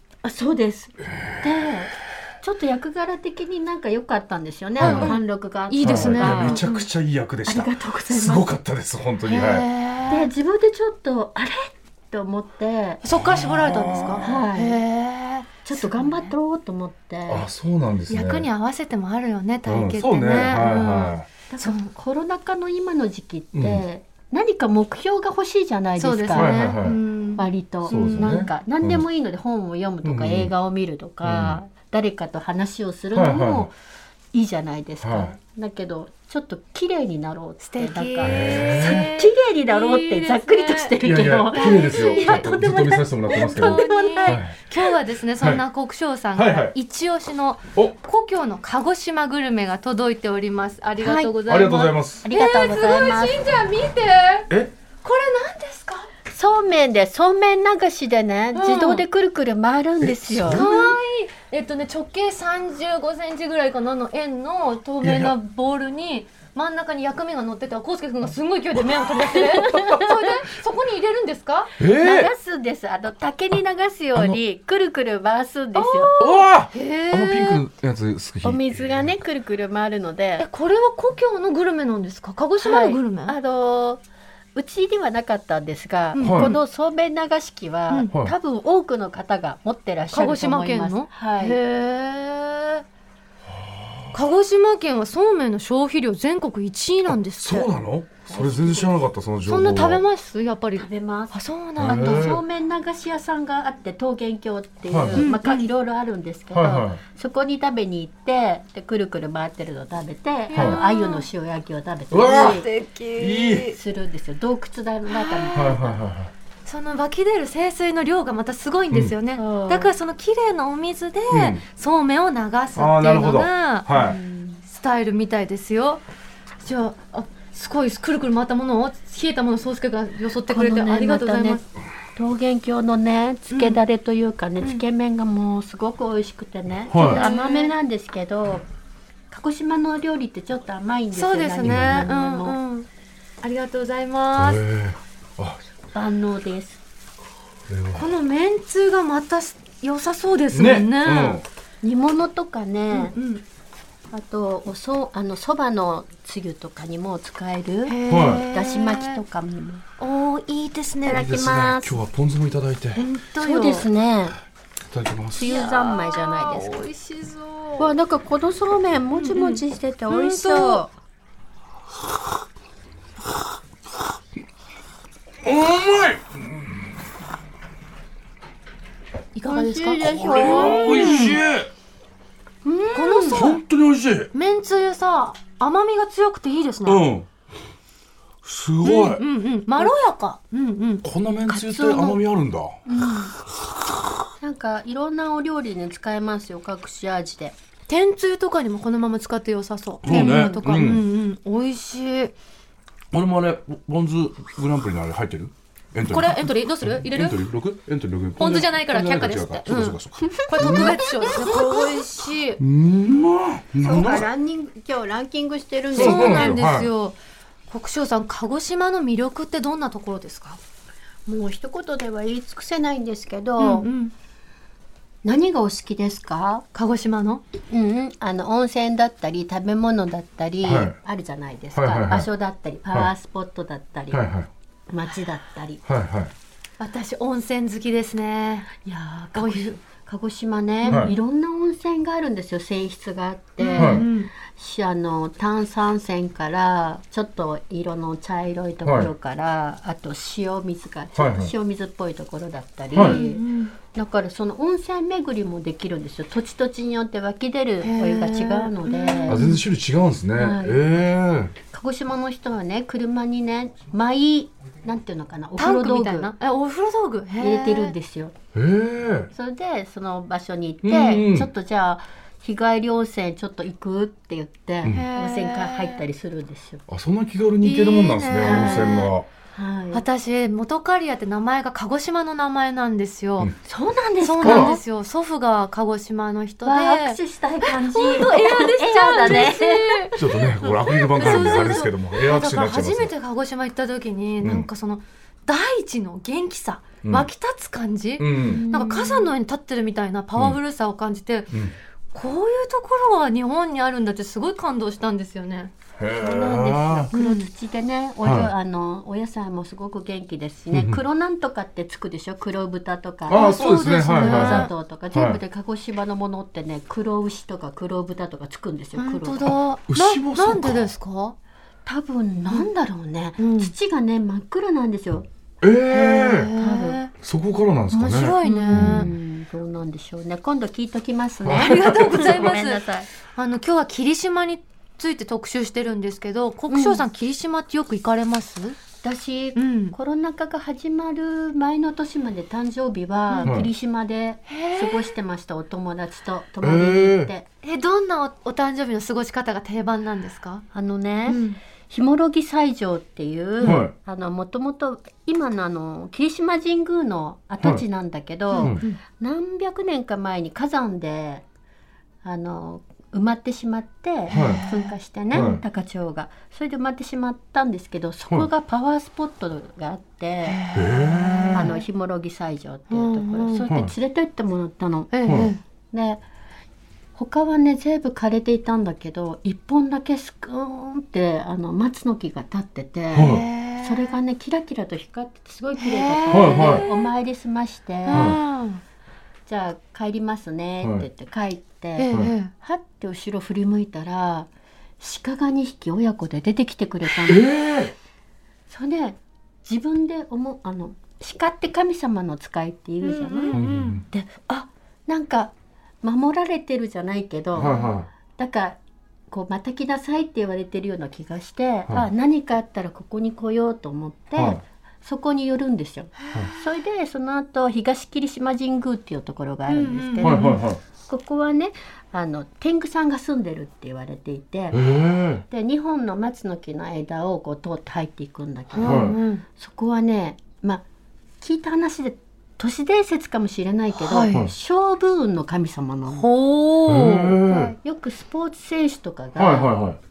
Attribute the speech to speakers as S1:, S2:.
S1: あそうです。でちょっと役柄的になんか良かったんですよね、
S2: はい
S1: あの貫禄があって
S3: いいですね
S2: ははやめちゃくちゃいい役で
S1: あ
S2: し
S1: り
S2: た
S1: がとうございます
S2: すごかったです本当にはい
S1: で
S3: へー
S1: 自分でちょっとあれと思って
S3: そっから絞られたんですか
S1: はい
S3: へー
S1: ちょっと頑張ろうと思って、
S2: あそうなんですね
S3: 役に合わせてもあるよね体型ってね,、
S2: うんそうねはいは
S1: だ
S3: そ
S1: か
S3: う
S1: らコロナ禍の今の時期って、
S2: うん
S1: 何か目標が欲しいじゃないです
S3: そ
S1: か
S3: うですね、
S2: はいはいはい
S3: うん
S1: 割と、
S3: そうですね
S1: なんか何でもいいので本を読むとか、
S2: うん
S1: 映画を見るとか、誰かと話をする
S2: は
S1: の
S2: いはい
S1: もいいじゃないですか、
S2: は
S1: だけどちょっと綺麗になろうっ
S3: 素敵
S1: てなんか
S2: へ
S1: 綺麗になろうってざっくりとして
S2: い
S1: る
S2: や
S1: け
S2: いや
S1: ど
S2: 綺麗ですよ
S3: いや
S2: ちょっとずっと見させてもらってますけ
S3: とん
S2: どはい
S3: でもない、
S2: はい
S3: 今日はですねそんな国生さんか
S2: はいは
S3: ら
S2: い
S3: 一押しの
S2: お
S3: 故郷の鹿児島グルメが届いておりますありがとうござ
S2: あ
S3: い
S2: り
S3: ます、
S2: がとうございます
S1: ありがとうございます,、
S3: えーすごいしんちゃん見て
S2: え
S3: これ何ですか
S1: そうめんでそうめん流しでね、
S3: うん
S1: 自動でくるくる回るんですよ
S3: かわいいえっとね直径35センチぐらいかなの円の透明なボールに真ん中に薬味が乗ってて康介君がすんごい勢いで麺を 取り出してるそれでそこに入れるんですか
S2: えー
S1: 流すんですあの竹に流すようにくるくる回すんですよ
S2: うわ
S3: へえ
S2: あのピンクのやつ好き
S1: お水がねくるくる回るので
S3: えこれは故郷のグルメなんですか鹿児島のグルメ、
S1: はいあのーうちにはなかったんですが、
S3: うん
S2: はい
S1: このそうめん流し器は、
S3: うん
S2: はい
S1: 多分多くの方が持ってらっしゃると思い
S3: 鹿児島県
S1: ます
S3: の
S1: はい、
S3: へえ。鹿児島県はそうめんの消費量全国1位なんですって
S2: そうなのそれ全然知らなかったその情報
S3: そんな食べますやっぱり
S1: 食べます
S3: あそう
S2: へ
S3: な
S1: あ
S3: ん
S2: ー
S3: だ
S1: とそうめん流し屋さんがあって桃源郷っていう、
S2: はいはい
S1: まあ、かいろいろあるんですけど、
S2: はいはい
S1: そこに食べに行ってでくるくる回ってるのを食べて、あの鮎の塩焼きを食べ
S2: うわ
S1: たり
S2: いい
S1: するんですよ洞窟台の中に。
S2: はいはいはいはい
S3: その湧き出る清水の量がまたすごいんですよね、
S1: うん
S3: だからその綺麗なお水で
S2: ん
S3: そうめんを流すっていう
S2: あーなるほ
S3: の
S2: ど
S3: が
S2: はい
S3: スタイルみたいですよじゃああすごいくるくる回ったものを冷えたものを宗介がよそってくれて
S1: このね
S3: ありがとうございます、
S1: たね桃源郷のねつけだれというかね、つけ麺がもうすごく美味しくてね、
S2: はい
S1: ちょっと甘めなんですけど鹿児島の料理ってちょっと甘いんですよ
S3: そうですね
S1: 何
S3: う
S1: もかも
S3: んうんありがとうございます
S2: えーあ
S1: 万能です
S2: これは
S3: このめんつゆがまた良さそうですもんね。
S1: 煮物とか
S3: う
S1: ね、
S3: ん
S1: あとおそあのそばのつゆとかにも使える
S3: うん
S2: はい
S1: だし巻きと。かにも
S3: おおいいですね。
S1: いただきます
S2: 今日はポン酢もいただいてい
S3: 本当よ
S1: そうですね
S2: ただきます
S1: つゆ三昧じゃないですか
S3: あー美味しそう。
S1: わなんかこのそうめんもちもちしてて美味しそう、
S3: うんうん
S2: うまい
S3: いかがですか。
S1: 美味しいでしょ
S2: これは美味しい
S3: このさ
S2: 本当に美味しい
S3: めんつゆさ甘みが強くていいです
S2: う
S3: ね。
S2: んすごい
S3: うんうんまろやか。うんうん。
S2: こんなめんつゆって甘みあるんだ
S1: なんかいろんなお料理に使えますよ隠し味で
S3: 天つゆとかにもこのまま使って良さそう。
S2: そうね
S3: 天ぷらとか。う
S2: うんん
S3: うん美味しい。
S2: 俺もあれポン酢グランプリのあれ入ってるエントリー
S3: これエントリーどうする？入れ
S2: エント
S3: る？
S2: リー六エントリー六
S3: ポン酢じゃないから
S2: ポン酢
S3: 却下ですって
S2: じゃないから違うかそうかそうか
S3: これ特別賞ですね。これ美味しい。
S2: うまっ
S1: 今
S2: なんだ
S1: 日ランニング今日ランキングしてるんです
S3: そ
S1: よ
S3: うなん
S1: も
S3: ですよ。国生さん、鹿児島の魅力ってどんなところですか。
S1: う一言では言い尽くせないんですけど、
S3: うん
S1: 何がお好きですか
S3: 鹿児島の。
S1: うんうんあの温泉だったり食べ物だったり、
S2: はい
S1: あるじゃないですか、
S2: はいはいはい
S1: 場所だったりパワースポットだったり、
S2: はいはい
S1: 街だったり
S2: はいはい
S3: 私温泉好きですね。
S1: いやー
S3: こ
S1: 鹿
S3: う
S1: 児
S3: いう
S1: 鹿児島ね、
S2: はい
S1: い、ろんな温泉があるんですよ泉質があって、
S2: はい
S3: うん
S1: しあの炭酸泉からちょっと色の茶色いところから、あと塩水がちょっ
S2: はい
S1: と
S2: はい
S1: 塩水っぽいところだったり、
S2: はい
S3: うん
S1: だからその温泉巡りもできるんですよ土地土地によって湧き出るお湯が違うので、
S3: へ
S2: あ全然種類違うんですね
S1: はい
S2: え
S1: 鹿児島の人はね車にねマイなんていうのかなお
S3: タ
S1: 風
S3: ン
S1: 呂
S3: ク
S1: 道
S3: み
S1: 具
S3: たいな
S1: 入。
S3: え、お風呂道具。入。
S1: れてるんですすよ
S2: ええ
S1: それでその場所に行って、
S2: うんうん
S1: ちょっとじゃあ日帰り温泉ちょっと行くって言って、
S3: へー
S1: 温泉から入ったりするんですよ。
S2: あそんな気軽に行けるもんなんですね
S3: いいね
S2: 温泉が
S1: はい、
S3: 私、元刈谷って名前が鹿児島の名前なんです
S2: う
S3: よ
S2: ん。
S1: そうなんですか
S3: そうなんですよ。祖父が鹿児島の人で。
S1: わあ握手したい感じ。本
S3: エアーでしちゃうん です。
S2: ちょっとねこれアクリル板からもあれですけどもエアアク
S3: だ
S2: シ
S3: か
S2: ョン
S3: ら
S2: になっちゃい
S3: 初
S2: ます
S3: めて鹿児島行った時に、
S2: うん
S3: なんかその大地の元気さ、
S2: うん
S3: 湧き立つ感じ、
S2: うん
S3: なんか傘の上に立ってるみたいなパワフルさを感じて、
S2: うん
S3: こういうところが日本にあるんだってすごい感動したんですよね。
S1: そうなん
S2: へ
S1: ですよ黒土でね、お
S2: はい
S1: 料あのお野菜もすごく元気ですしね、
S2: うんうん
S1: 黒なんとかってつくでしょ黒豚とか
S2: あーそうですね
S3: そうですね
S2: はいはい
S1: 黒砂
S2: は
S1: 糖とか全部で鹿児島のものってね黒牛とか黒豚とかつくんですよ
S3: 本
S1: 黒
S3: 当だ。
S1: が
S3: な
S2: 牛もそう
S3: な
S2: か
S3: んでですか？
S1: 多分なんだろうね、
S3: うん
S1: 土がね真っ黒なんですよ、
S2: い
S3: へ
S2: ええ
S3: ー
S2: そこからなんですか
S3: 面
S2: ね
S3: 白いね。
S1: うんそうなんでしょうね今度聞いときますね
S3: ありがとうございます
S1: ごめんなさい
S3: あの今日は霧島について特集してるんですけど、国生さん、霧島ってよく行かれます？
S1: 私、
S3: うん。
S1: コロナ禍が始まる前の年まで誕生日は
S2: うん
S1: 霧島で
S3: へー
S1: 過ごしてました、お友達と泊まりに行って、
S3: えどんなおお誕生日の過ごし方が定番なんですか？
S1: あのね、
S3: うん
S1: ひもろぎ斎場っていう、
S2: はい
S1: あのもともと今のあの霧島神宮の跡地なんだけど、
S2: はいうん
S1: 何百年か前に火山であの埋まってしまって、噴火してね、
S2: はい
S1: 高千穂がそれで埋まってしまったんですけどそこがパワースポットがあって、
S2: へえ
S1: あのひもろぎ斎場っていうところ、
S3: うんうん
S1: そうやって連れてってもらったの。
S3: ええ
S2: はい
S1: で他はね全部枯れていたんだけど一本だけスクーンってあの松の木が立ってて、
S2: は
S3: ええ
S1: それがねキラキラと光っててすごい綺麗だった
S2: へ
S1: の
S2: ー
S1: で、
S2: はいはい
S1: お参り済まして、
S3: うん
S1: じゃあ帰りますねって言って帰って、
S3: ええ
S2: はい
S3: え
S1: はって後ろ振り向いたら鹿が2匹親子で出てきてくれたの。
S2: ええ
S1: それで自分で思うあの鹿って神様の使いって言うじゃない、
S3: うんうん
S1: であなんか守られてるじゃないけど、
S2: はいは
S1: だからこうまた来なさいって言われてるような気がして、
S2: はい
S1: あ何かあったらここに来ようと思って、
S2: はい
S1: そこに寄るんですよ、それでその後東霧島神宮っていうところがあるんですけ
S2: い
S1: ど、
S2: はいはいはい
S1: ここはねあの天狗さんが住んでるって言われていて
S2: ええ
S1: で2本の松の木の間をこう通って入っていくんだけ
S3: う
S1: ど、
S2: はい
S3: んうん
S1: そこはねまあ聞いた話で都市伝説かもしれないけど、
S3: はい
S1: 勝負運の神様なの。
S3: ほ
S2: へ
S3: う。
S2: え
S1: よくスポーツ選手とか
S2: はいはい
S1: が
S2: はい